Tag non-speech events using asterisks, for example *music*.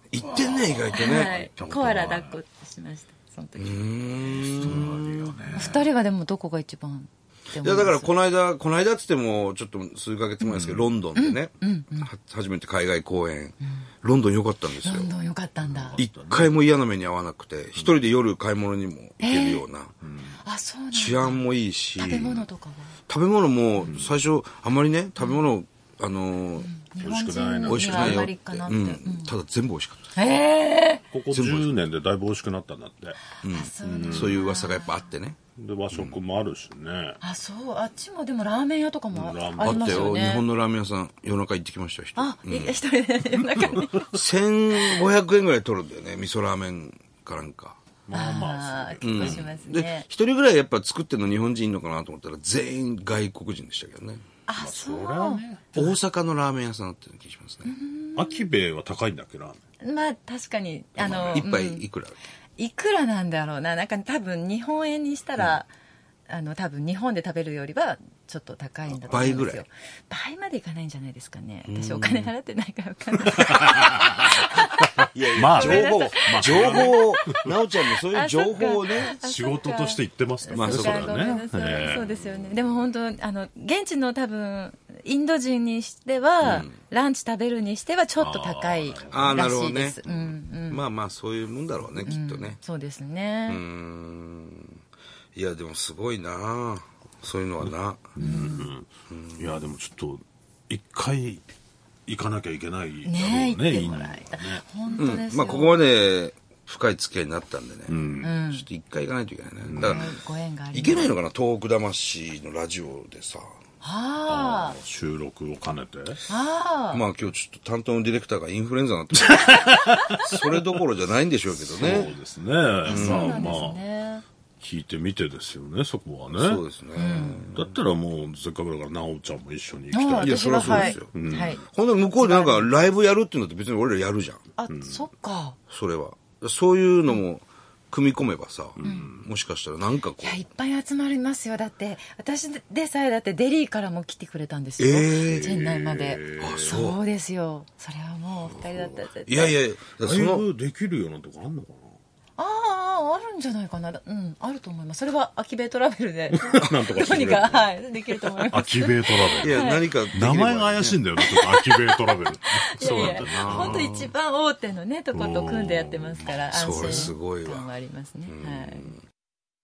行ってんね、意外とはねい。、コアラ抱っこしましたその時うーん。二人はでもどこが一番ってい思や、いだまからすこの間、この間っつっても、ちょっと数ヶ月前ですけど、ロンドンでね、は初めて海外公演。ロンドン良かったんですよロ。ンドン良かったんだ一回も嫌な目に遭わなくて、一人で夜買い物にも行けるような、あそうなんだ治安もいいし、食べ物とかは食べ物も最初あまりね食べ物あのー日本美味しくない人な美味しにくなはあいよまっりかてなっうてんただ全部美味しかったへえここ10年でだいぶ美味しくなったんだって。あそうなんだそういう噂がやっぱあってね。で、和食もあるしね。あそうあっちもでもラーメン屋とかもあうんラーメンあありっまたすよよ。ね日本のラーメン屋さん、夜中行ってきましたよ、一人あ、いい一人で中に1500円ぐらい取るんだよね、味噌ラーメンかなんか。まあまあ、ああ結構しますでね、一人ぐらいやっぱ作ってるの日本人いんのかなと思ったら、全員外国人でしたけどね。あそうそれはね。大阪のラーメン屋さんだっていう気がしますね。秋兵衛は高いんだっけ、ラーメン。まあ確かにあの一杯うんいくら、いくらなんだろうななんか多分日本円にしたら、あの多分日本で食べるよりはちょっと高いんだと思うんですよ倍までいかないんじゃないですかね私お金払ってないから分かん *laughs* ないまあ情ね、報、情報を、なおちゃんのそういうあそっか情報をね。仕事として行ってますからまあそうだよねごめんなさいええそうですよねでも本当あの現地の多分インド人にしては、ランチ食べるにしてはちょっと高いあーらしいです、あーなうるんほうんまあまあ、そういうもんだろうね、きっとね。そうですね、うーん。いや、でもすごいなそういうのはな。いや、でもちょっと、一回行かなきゃいけないだろうねね、行ってインドもねらいたい本う当でんすよ、まあ、ここまで深い付き合いになったんでね。んちょっと一回行かないといけないね。だから、ご縁がありますいけないのかな、東北魂のラジオでさ。あ収録を兼ねて。あああまあ今日ちょっと担当のディレクターがインフルエンザになってるそれどころじゃないんでしょうけどそうね。ですね。まそうあなんまですあ、ね、聞いてみてですよね、そこはね。そうですね。だったらもう、せっかくだから、なおちゃんも一緒に行きあたあい。いや私はそりゃそうですよはいはいほんで向こうでなんかライブやるっていうのって別に俺らやるじゃん。あ、そっかそれは。そういうのも組み込めばさ、もしかしたらなんかこ、いやいうっぱい集まりますよだって私でさえだってデリーからも来てくれたんですよ、ええチェン内まで、あそうそうですよそれはもう二人だったら絶対いやいや、だからそライの、ブできるようなとこあんのかあああああるんじゃないかなうんあると思いますそれはアキベイトラベル *laughs* でなんとかしてくれるどうにかはいできると思いなまアすキベイトラいベル。や何かできれば名ね前が怪しいんだよね、ちょっとアキベイトラベル。そうなんだいやいや *laughs* 本当一番大手のねとこと組んでやってますから安それすごい心わ感はありますねはい